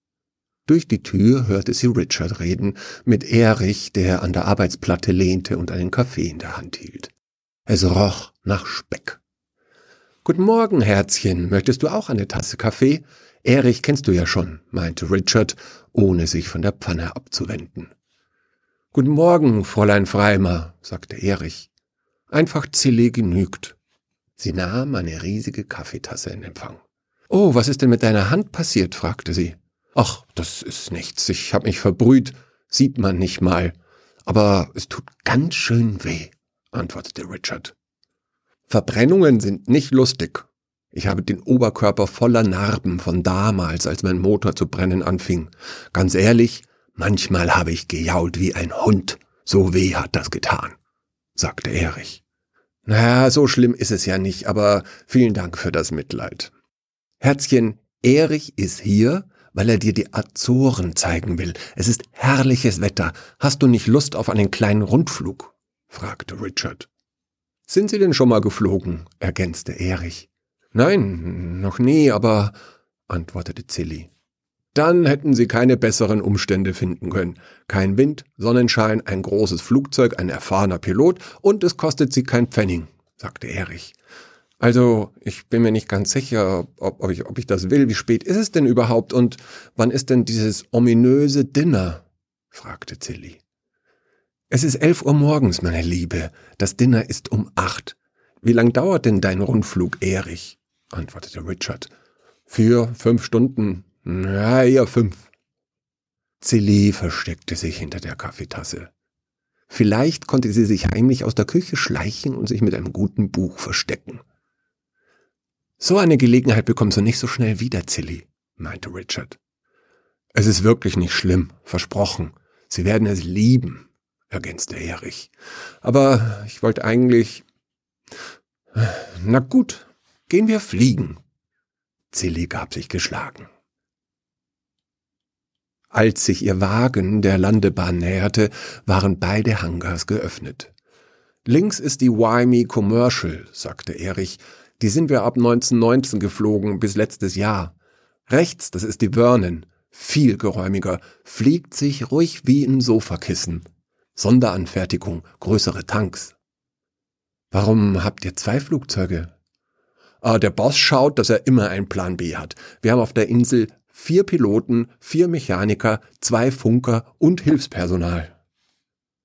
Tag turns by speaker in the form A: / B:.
A: Durch die Tür hörte sie Richard reden, mit Erich, der an der Arbeitsplatte lehnte und einen Kaffee in der Hand hielt. Es roch nach Speck. Guten Morgen, Herzchen. Möchtest du auch eine Tasse Kaffee? Erich kennst du ja schon, meinte Richard, ohne sich von der Pfanne abzuwenden. Guten Morgen, Fräulein Freimer, sagte Erich. Einfach Zilli genügt. Sie nahm eine riesige Kaffeetasse in Empfang. Oh, was ist denn mit deiner Hand passiert? fragte sie. Ach, das ist nichts. Ich hab mich verbrüht. Sieht man nicht mal. Aber es tut ganz schön weh, antwortete Richard. Verbrennungen sind nicht lustig. Ich habe den Oberkörper voller Narben von damals, als mein Motor zu brennen anfing. Ganz ehrlich, manchmal habe ich gejault wie ein Hund. So weh hat das getan, sagte Erich. Naja, so schlimm ist es ja nicht, aber vielen Dank für das Mitleid. Herzchen, Erich ist hier, weil er dir die Azoren zeigen will. Es ist herrliches Wetter. Hast du nicht Lust auf einen kleinen Rundflug? fragte Richard. Sind Sie denn schon mal geflogen? ergänzte Erich. Nein, noch nie, aber antwortete Zilli. Dann hätten Sie keine besseren Umstände finden können. Kein Wind, Sonnenschein, ein großes Flugzeug, ein erfahrener Pilot und es kostet Sie kein Pfennig, sagte Erich. Also, ich bin mir nicht ganz sicher, ob, ob, ich, ob ich das will. Wie spät ist es denn überhaupt und wann ist denn dieses ominöse Dinner? fragte Zilli. Es ist elf Uhr morgens, meine Liebe. Das Dinner ist um acht. Wie lang dauert denn dein Rundflug, Erich? antwortete Richard. Vier, fünf Stunden. Ja, eher fünf. Zilli versteckte sich hinter der Kaffeetasse. Vielleicht konnte sie sich heimlich aus der Küche schleichen und sich mit einem guten Buch verstecken. So eine Gelegenheit bekommst du nicht so schnell wieder, Zilli, meinte Richard. Es ist wirklich nicht schlimm, versprochen. Sie werden es lieben, ergänzte Erich. Aber ich wollte eigentlich. Na gut, gehen wir fliegen. Zilli gab sich geschlagen. Als sich ihr Wagen der Landebahn näherte, waren beide Hangars geöffnet. Links ist die Wyme Commercial, sagte Erich, die sind wir ab 1919 geflogen bis letztes Jahr. Rechts, das ist die Vernon. Viel geräumiger, fliegt sich ruhig wie ein Sofakissen. Sonderanfertigung, größere Tanks. Warum habt ihr zwei Flugzeuge? Ah, der Boss schaut, dass er immer einen Plan B hat. Wir haben auf der Insel vier Piloten, vier Mechaniker, zwei Funker und Hilfspersonal.